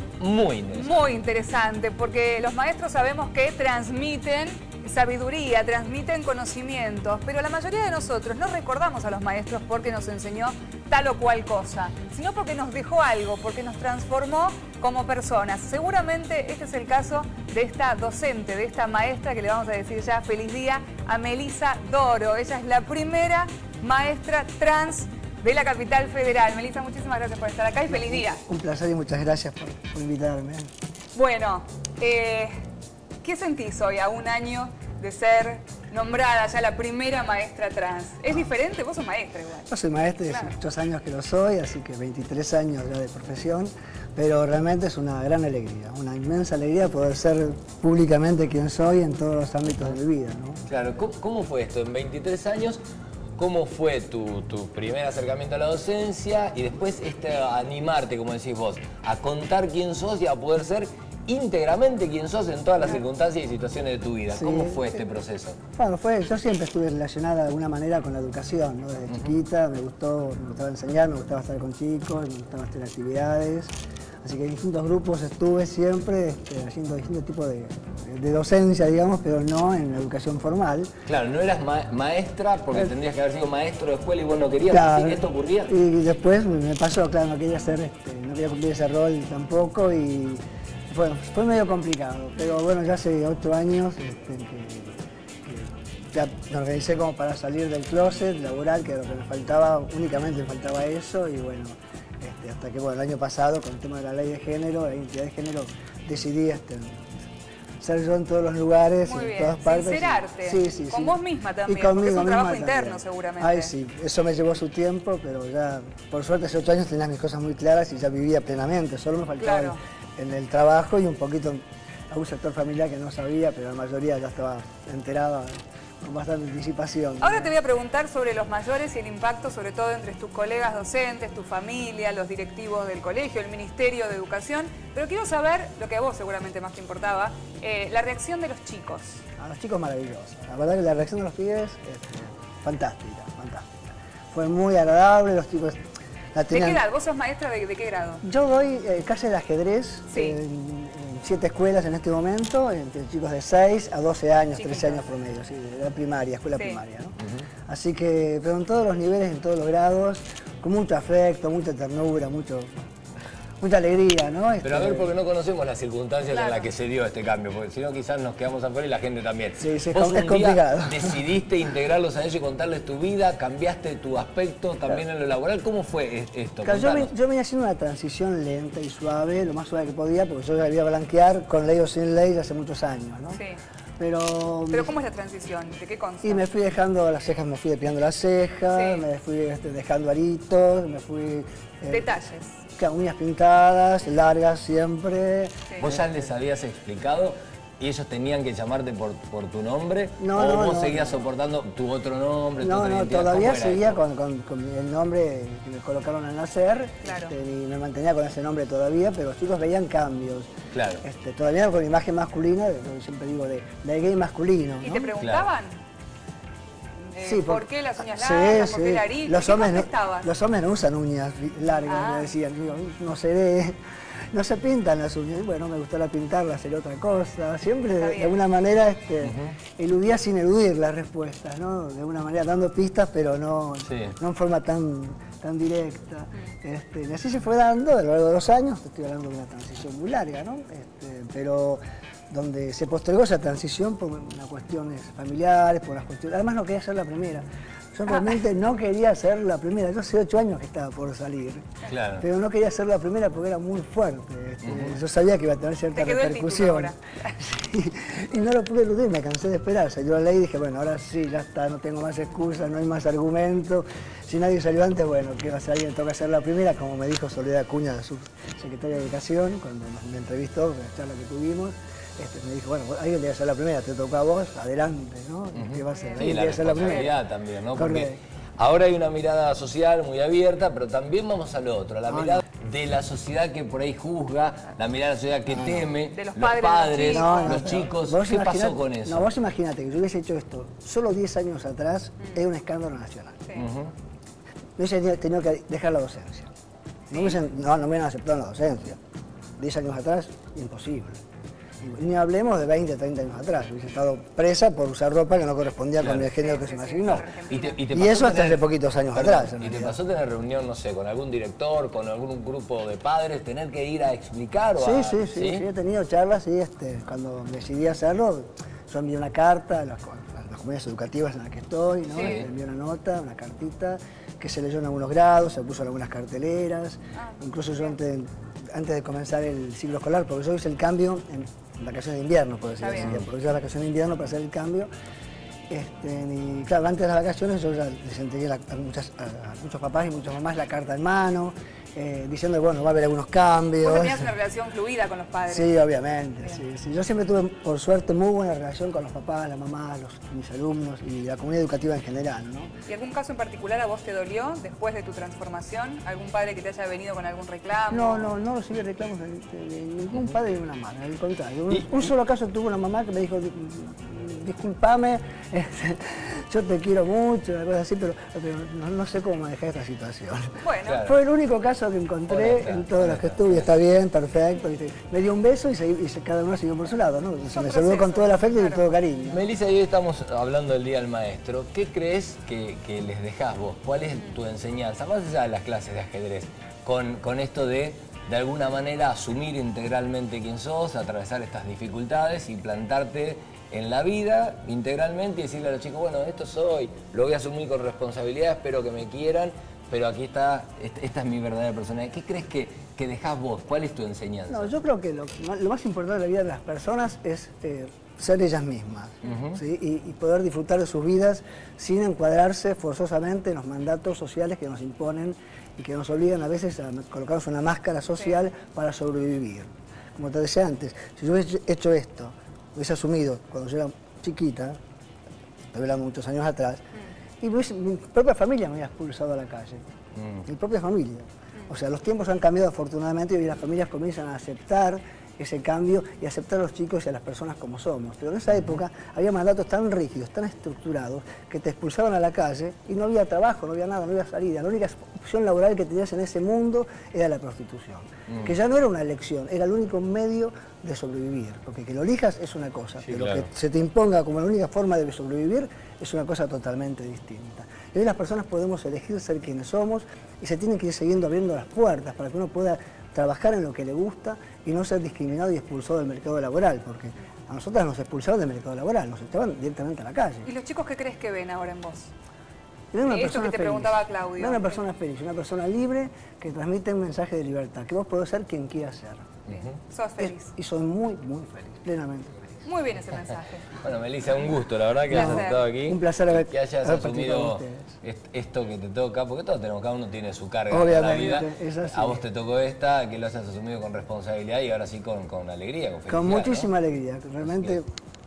muy interesante. Muy interesante, porque los maestros sabemos que transmiten sabiduría, transmiten conocimientos, pero la mayoría de nosotros no recordamos a los maestros porque nos enseñó tal o cual cosa, sino porque nos dejó algo, porque nos transformó como personas. Seguramente este es el caso de esta docente, de esta maestra que le vamos a decir ya feliz día a Melisa Doro. Ella es la primera maestra trans de la capital federal. Melissa, muchísimas gracias por estar acá y feliz día. Un placer y muchas gracias por, invitarme. Bueno, eh, ¿qué sentís hoy a un año de ser nombrada ya la primera maestra trans. ¿Es diferente? Vos sos maestra igual. Yo soy maestra, hace muchos años que lo soy, así que 23 años ya de profesión, pero realmente es una gran alegría, una inmensa alegría poder ser públicamente quien soy en todos los ámbitos de mi vida. Claro, ¿cómo, fue esto? En 23 años, ¿cómo fue tu, tu, primer acercamiento a la docencia y después este animarte, como decís vos, a contar quién sos y a poder ser íntegramente quien sos en todas las circunstancias y situaciones de tu vida. ¿Cómo fue este proceso? Bueno, fue, yo siempre estuve relacionada de alguna manera con la educación, ¿no? Desde chiquita me gustó, me gustaba enseñar, me gustaba estar con chicos, me gustaba hacer actividades. Así que en distintos grupos estuve siempre este, haciendo distintos tipos de, docencia, digamos, pero no en educación formal. Claro, no eras maestra porque tendrías que haber sido maestro de escuela y vos no querías claro, esto ocurría. Y después me pasó, claro, no quería hacer, este, no quería cumplir ese rol tampoco y bueno, fue medio complicado, pero bueno, ya hace ocho años este, que, ya me organicé como para salir del closet laboral, que era lo que me faltaba, únicamente me faltaba eso, y bueno, este, hasta que bueno, el año pasado, con el tema de la ley de género, la identidad de género, decidí este, ser yo en todos los lugares, en todas partes. Sincerarte. Sí, sí, con vos misma también, y conmigo es un trabajo interno seguramente. Ay, sí, eso me llevó su tiempo, pero ya, por suerte hace ocho años tenía mis cosas muy claras y ya vivía plenamente, solo me faltaba en el trabajo y un poquito a un sector familiar que no sabía, pero la mayoría ya estaba enterada con bastante anticipación. Ahora te voy a preguntar sobre los mayores y el impacto, sobre todo entre tus colegas docentes, tu familia, los directivos del colegio, el Ministerio de Educación, pero quiero saber, lo que a vos seguramente más te importaba, eh, la reacción de los chicos. A los chicos maravillosa. La verdad que la reacción de los pibes, es fantástica, fantástica. Fue muy agradable, los chicos ¿De qué edad? ¿Vos sos maestra de, qué grado? Yo doy eh, clase de ajedrez en, siete escuelas en este momento, entre chicos de 6 a 12 años, 13 años promedio, sí, de la primaria, escuela primaria. ¿no? Así que, pero en todos los niveles, en todos los grados, con mucho afecto, mucha ternura, mucho mucha alegría, ¿no? Pero a ver, este, porque no conocemos las circunstancias en las que se dio este cambio, porque si no quizás nos quedamos afuera y la gente también. Sí, sí, es complicado. decidiste integrarlos a ellos y contarles tu vida, cambiaste tu aspecto también en lo laboral. ¿Cómo fue esto? yo, me, yo venía haciendo una transición lenta y suave, lo más suave que podía, porque yo ya a blanquear con ley o sin ley hace muchos años, ¿no? Sí. Pero, ¿Pero cómo es la transición? ¿De qué consta? Y me fui dejando las cejas, me fui depilando las cejas, me fui este, dejando aritos, me fui... Eh, Detalles uñas pintadas, largas siempre. ¿Vos ya les habías explicado y ellos tenían que llamarte por, por tu nombre? No, ¿O no, vos seguías soportando tu otro nombre? No, no, todavía seguía con, el nombre que me colocaron al nacer este, y me mantenía con ese nombre todavía, pero los chicos veían cambios. Claro. Este, todavía con imagen masculina, siempre digo, de, de gay masculino. ¿Y te preguntaban? Eh, ¿Por qué las uñas largas? ¿Por qué la Los hombres, no, los hombres no usan uñas largas, me ah. decían. no se ve, no se pintan las uñas. Bueno, me gustaba pintarlas, hacer otra cosa. Siempre de, alguna manera este, eludía sin eludir las respuestas, ¿no? De alguna manera dando pistas, pero no, no en forma tan, tan directa. Este, y así se fue dando a lo largo de los años, estoy hablando de una transición muy larga, ¿no? Este, pero donde se postergó esa transición por unas cuestiones familiares, por las cuestiones... Además no quería ser la primera. Yo realmente no quería ser la primera. Yo hace ocho años que estaba por salir. Pero no quería ser la primera porque era muy fuerte. Este, yo sabía que iba a tener cierta repercusión. y no lo pude eludir, me cansé de esperar. Salió la ley y dije, bueno, ahora sí, ya está, no tengo más excusas, no hay más argumentos. Si nadie salió antes, bueno, que va a ser alguien toca ser la primera, como me dijo Soledad Acuña, su secretaria de Educación, cuando me entrevistó, en la charla que tuvimos. Este, me dijo, bueno, alguien debe ser la primera, te toca a vos, adelante, ¿no? ¿Qué va a ser? Sí, la responsabilidad también, ¿no? Porque ahora hay una mirada social muy abierta, pero también vamos a lo otro, a la ah, mirada de la sociedad que por ahí juzga, la mirada de la sociedad que ah. teme, de los, padres, los chicos, ¿qué pasó con eso? No, vos imaginate que yo hubiese hecho esto solo 10 años atrás, es un escándalo nacional. Sí. Uh hubiese tenido que dejar la docencia. No, me, no, no me hubieran aceptado en la docencia. Diez años atrás, imposible. Ni hablemos de 20, 30 años atrás. Hubiese estado presa por usar ropa que no correspondía con el género que se me asignó. Y, eso hasta hace poquitos años atrás. ¿Y te pasó tener reunión, no sé, con algún director, con algún grupo de padres, tener que ir a explicar? O sí, sí, sí, sí, he tenido charlas y este, cuando decidí hacerlo, yo envié una carta a las, comunidades educativas en las que estoy, ¿no? envié una nota, una cartita, que se leyó en algunos grados, se puso en algunas carteleras, ah, incluso yo antes, antes de comenzar el ciclo escolar, porque yo hice el cambio en, vacaciones de invierno, por decirlo así, porque yo vacaciones de invierno para hacer el cambio. Este, y claro, antes de las vacaciones yo ya les entregué a, muchos papás y muchas mamás la carta en mano, eh, diciendo que bueno, va a haber algunos cambios. Vos tenías una relación fluida con los padres. Sí, obviamente. Sí, Yo siempre tuve, por suerte, muy buena relación con los papás, la mamá, los, mis alumnos y la comunidad educativa en general. ¿no? ¿Y algún caso en particular a vos te dolió después de tu transformación? ¿Algún padre que te haya venido con algún reclamo? No, no, no recibí reclamos de, ningún padre ni una madre, al contrario. Un, solo caso tuvo una mamá que me dijo, discúlpame, este, yo te quiero mucho, una cosa así, pero, no, sé cómo manejar esta situación. Bueno. Fue el único caso que encontré en todos los que estuve, está bien, perfecto. Me dio un beso y, cada uno siguió por su lado, ¿no? Se me saludó con todo el afecto y todo cariño. Melissa, hoy estamos hablando del Día del Maestro. ¿Qué crees que, les dejás vos? ¿Cuál es tu enseñanza? Más allá de las clases de ajedrez, con, con esto de de alguna manera asumir integralmente quién sos, atravesar estas dificultades y plantarte en la vida integralmente y decirle a los chicos, bueno, esto soy, lo voy a asumir con responsabilidad, espero que me quieran, pero aquí está, esta es mi verdadera personalidad. ¿Qué crees que, que dejás vos? ¿Cuál es tu enseñanza? No, yo creo que lo, más importante de la vida de las personas es eh, ser ellas mismas y, poder disfrutar de sus vidas sin encuadrarse forzosamente en los mandatos sociales que nos imponen y que nos obligan a veces a colocarnos una máscara social para sobrevivir. Como te decía antes, si yo hubiese hecho esto hubiese asumido cuando yo era chiquita, hablando muchos años atrás, y mi propia familia me había expulsado a la calle. Mm. Mi propia familia. O sea, los tiempos han cambiado afortunadamente y hoy las familias comienzan a aceptar ese cambio y aceptar a los chicos y a las personas como somos. Pero en esa época había mandatos tan rígidos, tan estructurados, que te expulsaban a la calle y no había trabajo, no había nada, no había salida. La única opción laboral que tenías en ese mundo era la prostitución, mm. que ya no era una elección, era el único medio de sobrevivir. Porque que lo elijas es una cosa, pero que se te imponga como la única forma de sobrevivir es una cosa totalmente distinta. Y hoy las personas podemos elegir ser quienes somos y se tienen que ir siguiendo abriendo las puertas para que uno pueda trabajar en lo que le gusta y no ser discriminado y expulsado del mercado laboral, porque a nosotras nos expulsaron del mercado laboral, nos estaban directamente a la calle. ¿Y los chicos qué crees que ven ahora en vos? una persona que te preguntaba Claudio. una persona feliz, una persona libre que transmite un mensaje de libertad, que vos podés ser quien quieras ser. Sos feliz. Y soy muy, muy feliz, plenamente muy bien ese mensaje. Bueno, Melissa, un gusto, la verdad que hayas estado aquí. Un placer haber, que hayas asumido esto que te toca, porque todos tenemos, cada uno tiene su carga en la vida. A vos te tocó esta, que lo hayas asumido con responsabilidad y ahora sí con, con alegría, con felicidad. Con muchísima alegría, realmente